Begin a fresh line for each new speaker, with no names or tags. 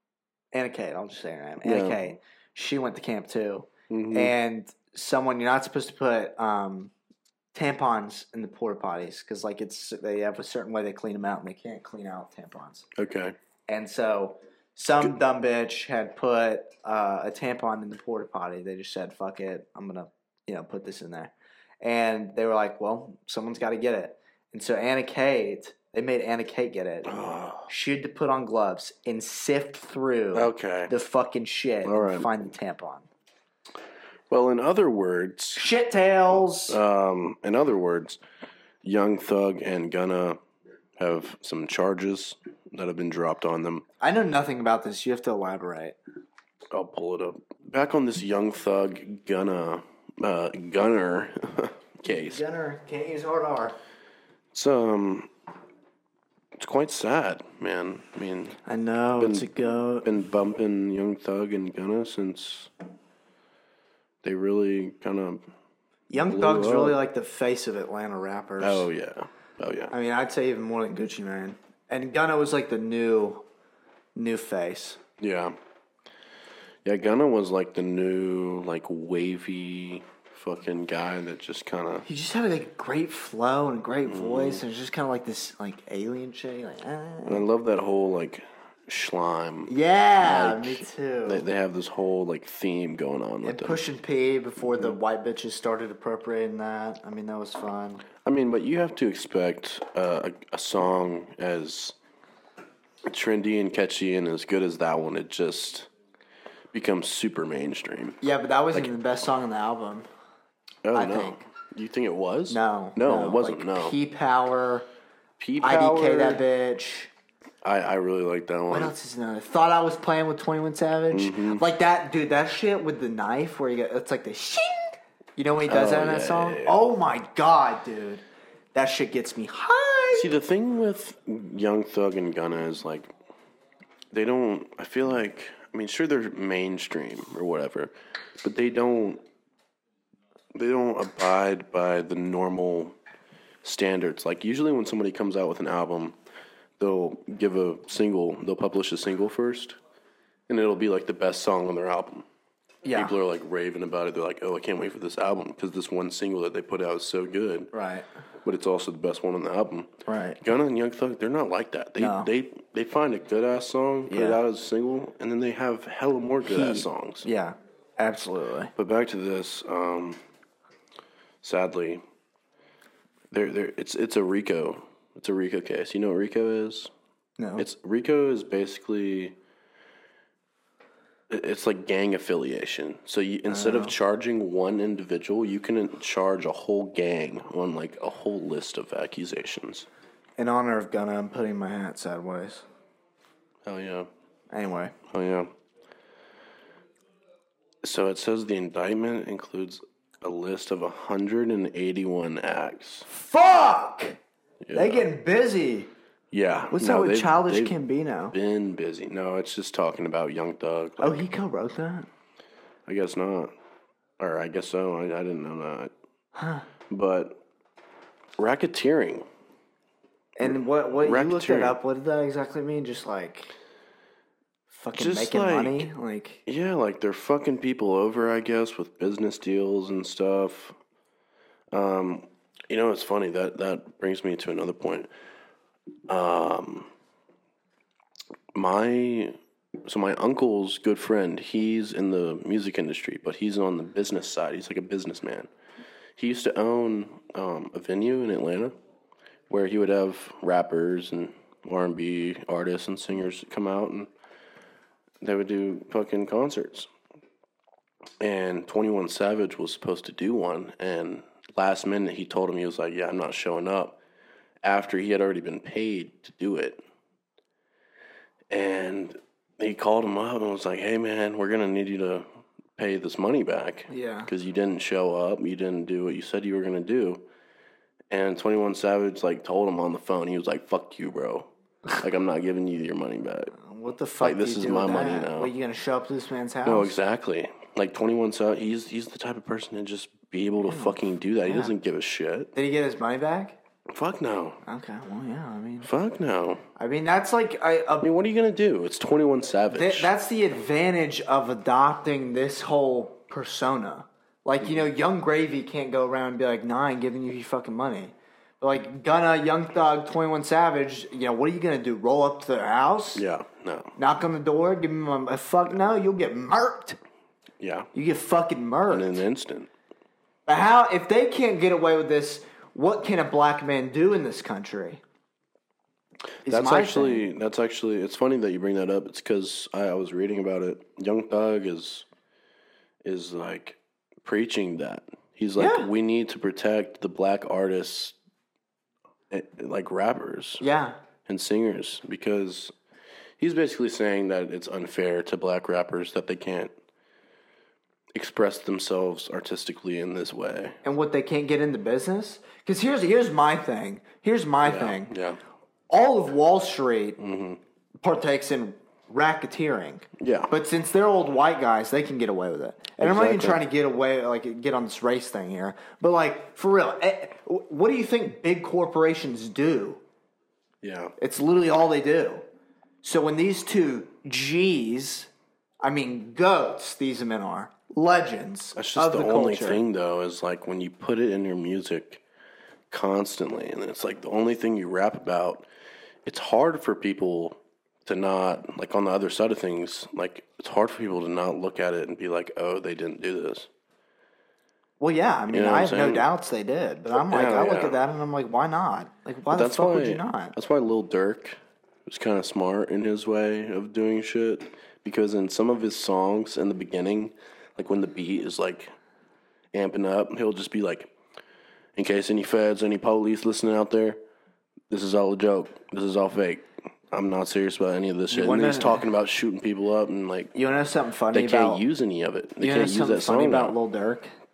Anna Kate. I'll just say her name, Anna
Yeah.
Kate. She went to camp too,
Mhm.
and someone you're not supposed to put um tampons in the porta potties because like it's they have a certain way they clean them out and they can't clean out tampons.
okay.
And so some dumb bitch had put uh, a tampon in the porta potty. They just said, "Fuck it, I'm gonna, you know, put this in there." And they were like, "Well, someone's got to get it." And so Anna Kate, they made Anna Kate get it.
Oh,
She had to put on gloves and sift through
okay.
the fucking shit
All right.
and find the tampon.
Well, in other words,
Shit tails.
um, in other words, Young Thug and Gunna have some charges that have been dropped on them.
I know nothing about this. You have to elaborate.
I'll pull it up. Back on this Young Thug Gunna uh, Gunner case.
Jenner can't use hard R.
It's um, it's quite sad, man. I mean,
I know
Been-
it's a go.
been bumping Young Thug and Gunna since they really kind of.
Young
blew
Thug's really
up.
like the face of Atlanta rappers.
Oh yeah, oh yeah.
I mean, I'd say even more than Gucci Mane. And Gunna was like the new, new face.
Yeah. Yeah, Gunna was like the new, like wavy fucking guy that just kind of
He just had like a great flow and a great
Mm-hmm.
voice, and it's just kind of like this like alien shit. Like, ah.
I love that whole like slime.
yeah,
Like,
me too.
They, they have this whole like theme going on with
and
them.
Push and P before the
Mm-hmm.
white bitches started appropriating that. I mean, that was fun.
I mean, but you have to expect uh, a, a song as trendy and catchy and as good as that one. It just becomes super mainstream.
Yeah, but that wasn't even the best song on the album.
Oh
I
no,
think.
you think it was?
No,
no, it wasn't.
Like,
no,
P Power,
P
IDK that bitch.
I I really like that
What
one.
else is another? Thought I was playing with Twenty One Savage,
Mm-hmm.
like that dude. That shit with the knife, where you got it's like the shing. You know when he does
Oh,
that in that
yeah,
song?
yeah, yeah.
Oh my god, dude, that shit gets me high.
See, the thing with Young Thug and Gunna is like, they don't. I feel like, I mean, sure they're mainstream or whatever, but they don't. They don't abide by the normal standards. Like usually, when somebody comes out with an album, they'll give a single. They'll publish a single first, and it'll be like the best song on their album.
Yeah,
People are like raving about it. They're like, "Oh, I can't wait for this album because this one single that they put out is so good."
right,
but it's also the best one on the album.
right.
Gunna and Young Thug, they're not like that. They
No.
they they find a good ass song, put it
Yeah.
out as a single, and then they have hella more good ass
Heat.
songs.
Yeah, absolutely.
But back to this, um, sadly, there there it's it's a Rico, it's a Rico case. You know what Rico is?
No,
It's Rico is basically it- it's like gang affiliation. So you, instead
Oh.
of charging one individual, you can charge a whole gang on like a whole list of accusations.
in honor of Gunna. I'm putting my hat sideways.
Oh yeah.
Anyway,
Oh yeah. So it says the indictment includes a list of 181 acts.
fuck.
Yeah.
They getting busy.
yeah.
What's
No,
that with
they've-
Childish
they've
Can Be now?
Been busy. No, it's just talking about Young Thug.
Oh, he co-wrote that.
I guess not. Or I guess so. I, I didn't know that. But racketeering.
And what what you looked it
Rector.
up? What did that exactly mean? Just like fucking
Just
making
like-
money, like
Yeah, like they're fucking people over, I guess, with business deals and stuff. Um, you know, it's funny that that brings me to another point. Um, my so my uncle's good friend, he's in the music industry, but he's on the business side. He's like a businessman. He used to own um, a venue in Atlanta where he would have rappers and R and B artists and singers come out and they would do fucking concerts. And 21 Savage was supposed to do one. And last minute, he told him, he was like, Yeah, I'm not showing up. After he had already been paid to do it. And he called him up and was like, Hey, man, we're going to need you to pay this money back
yeah,
because you didn't show up. You didn't do what you said you were going to do. And 21 Savage, like, told him on the phone, he was like, Fuck you, bro. Like, I'm not giving you your money back.
what the fuck?
Like,
do
this
you
is
do
my
with
money
that?
now.
What, you gonna show up to this man's house?
No, Oh, exactly. Like twenty one, so he's he's the type of person to just be able to fucking do that. He doesn't give a shit.
Did he get his money back?
Fuck no.
Okay, well, yeah. I mean,
Fuck no.
I mean that's like I. a
I mean, what are you gonna do? It's twenty one Savage.
Th- that's the advantage of adopting this whole persona. Like, you know,
Mm-hmm.
Young Gravy can't go around and be like, nah, I'm giving you your fucking money. But like, Gunna, Young Thug, 21 Savage, you know, what are you going to do? Roll up to their house?
yeah. No.
Knock on the door? Give them a, a fuck no? You'll get murked.
Yeah.
You get fucking
In
murked.
an instant.
But how, if they can't get away with this, what can a black man do in this country? Is
That's
my
actually
thing.
that's actually it's funny that you bring that up. It's because I, I was reading about it. Young Thug is is like preaching that he's like
Yeah.
we need to protect the black artists, eh, like rappers.
Yeah.
and singers because he's basically saying that it's unfair to black rappers that they can't express themselves artistically in this way.
And what they can't get into business? Because here's, here's my thing. Here's my thing.
Yeah. Mm-hmm.
all of Wall Street partakes in racketeering.
Yeah.
But since they're old white guys, they can get away with it. And I'm not even
Exactly.
trying to get away, like get on this race thing here. But like for real, eh, wh- what do you think big corporations do?
yeah.
It's literally all they do. So when these two G's, I mean goats, these men are legends.
That's just
of
the,
the,
only
culture.
thing though is like when you put it in your music constantly and it's like the only thing you rap about, it's hard for people to not like on the other side of things, like it's hard for people to not look at it and be like, "Oh, they didn't do this."
Well, yeah, I mean,
know what
I
I'm
have no
saying?
doubts they did, but I'm like,
Yeah,
I look
yeah.
at that and I'm like, why not? Like, why the
that's
fuck
why
would you not?
that's why Lil Durk was kind of smart in his way of doing shit because in some of his songs in the beginning, like when the beat is like amping up, he'll just be like, "In case any feds, any police listening out there, this is all a joke. This is all fake. I'm not serious about any of this shit." And
wanna-
then he's talking about shooting people up and like
You know something funny
they
about
can't use any of it. They
you know
can't use
something
that
funny
song.
about
About
Lil Durk?